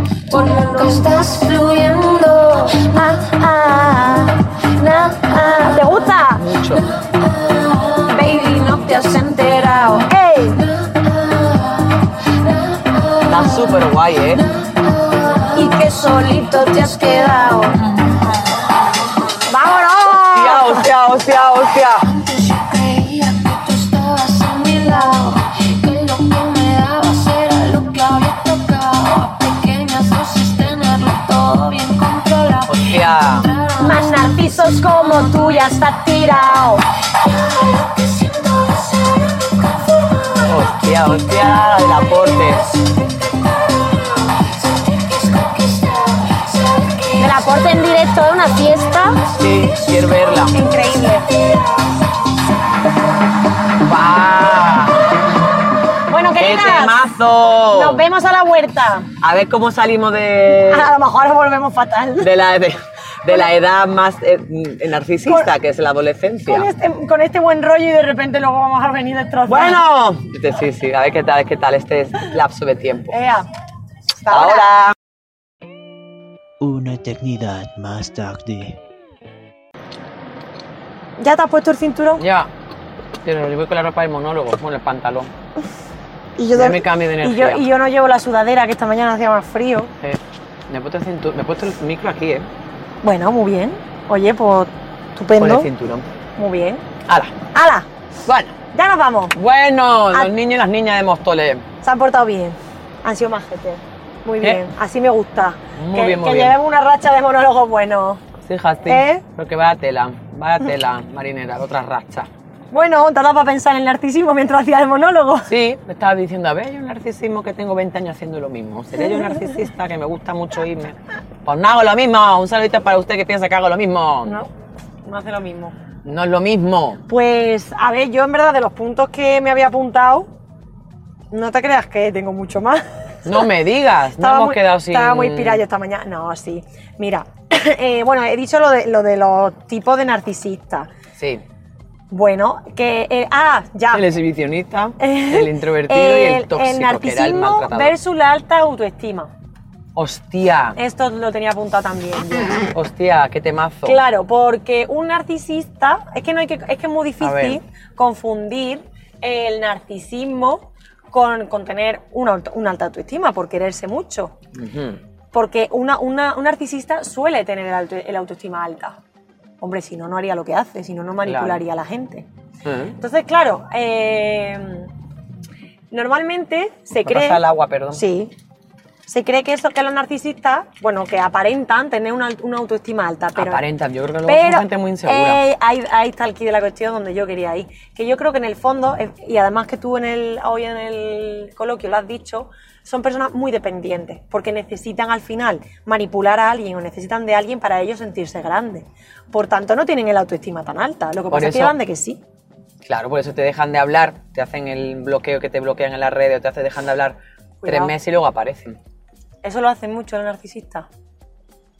Tú nunca estás fluyendo. Ah, ah, na, ah. ¿Te gusta? Mucho. Baby, no te has enterado. ¡Ey! Está súper guay, ¿eh? Y que solito te has quedado. ¡Vámonos! ¡Hostia, hostia, hostia, hostia! Antes yo creía que tú estabas a mi lado. Que lo que me dabas era lo que había tocado. A pequeñas dosis tenerlo todo bien controlado. ¡Hostia! Más narcisos como tú ya está tirado. ¡Hostia, hostia! El aporte. Del aporte en directo de una fiesta. Sí, quiero verla. Increíble. ¡Va! Bueno, ¡Qué queridas, temazo! nos vemos a la vuelta. A ver cómo salimos de, A lo mejor volvemos fatal. de, la, de, de la edad más eh, mm, narcisista, que es la adolescencia. con este, con este buen rollo y de repente luego vamos a venir destrozados. Bueno, sí, sí, a ver qué tal, a ver qué tal este lapso de tiempo. Ea, hasta Eh, ahora. Ahora. Una eternidad más tarde. ¿Ya te has puesto el cinturón? Ya. Pero yo voy con la ropa del monólogo, con el pantalón. Y yo, Ya de- me cambio de y energía. yo- y yo no llevo la sudadera, que esta mañana hacía más frío. Eh, me, he puesto el cintu- me he puesto el micro aquí, ¿eh? Bueno, muy bien. Oye, pues Con el estupendo. cinturón. Muy bien. ¡Hala! ¡Hala! Bueno, Ya nos vamos. bueno, Ah. los niños y las niñas de Móstoles. Se han portado bien. Han sido más gente. Muy bien. ¿Eh? Así me gusta. Muy que bien, muy que bien. llevemos una racha de monólogos buenos. Sí, Justin. ¿Eh? Porque vaya tela, vaya tela, marinera, otra racha. Bueno, te ha dado para pensar en el narcisismo mientras hacía el monólogo. Sí, me estaba diciendo, a ver, yo un narcisismo que tengo 20 años haciendo lo mismo. ¿Seré yo un narcisista que me gusta mucho irme? Pues no hago lo mismo. Un saludito para usted que piensa que hago lo mismo. No, no hace lo mismo. No es lo mismo. Pues, a ver, yo en verdad de los puntos que me había apuntado, no te creas que tengo mucho más. No me digas. No Estaba hemos muy, quedado sin... Estaba muy piraya esta mañana. No, sí. Mira, eh, bueno, he dicho lo de, lo de los tipos de narcisistas. Sí. Bueno, que. eh, ah, ya. El exhibicionista, el introvertido y el tóxico, que era el narcisismo maltratador. versus la alta autoestima. Hostia, Esto lo tenía apuntado también. yo. hostia, qué temazo. Claro, porque un narcisista, es que no hay que, es que es muy A ver. difícil confundir el narcisismo con, con tener una, auto- una alta autoestima, por quererse mucho. Ujú. Porque una, una- un narcisista suele tener el, auto- el autoestima alta. Hombre, si no, no haría lo que hace, si no, no manipularía a la gente. ¿Eh? Entonces, claro, eh, normalmente se Me cree... pasa el agua, perdón. Sí. se cree que eso que los narcisistas, bueno, que aparentan tener una, alt- una autoestima alta, pero Aparentan, yo creo que luego son gente muy insegura. eh, ahí, ahí está el quid de la cuestión donde yo quería ir. Que yo creo que en el fondo, eh, y además que tú en el, hoy en el coloquio lo has dicho, son personas muy dependientes, porque necesitan al final manipular a alguien o necesitan de alguien para ellos sentirse grandes. Por tanto, no tienen el autoestima tan alta. Lo que Por pasa es que eso- llevan de que sí. Claro, por eso te dejan de hablar, te hacen el bloqueo que te bloquean en las redes o te hacen dejan de hablar tres Cuidado. meses y luego aparecen. Eso lo hacen mucho los narcisistas.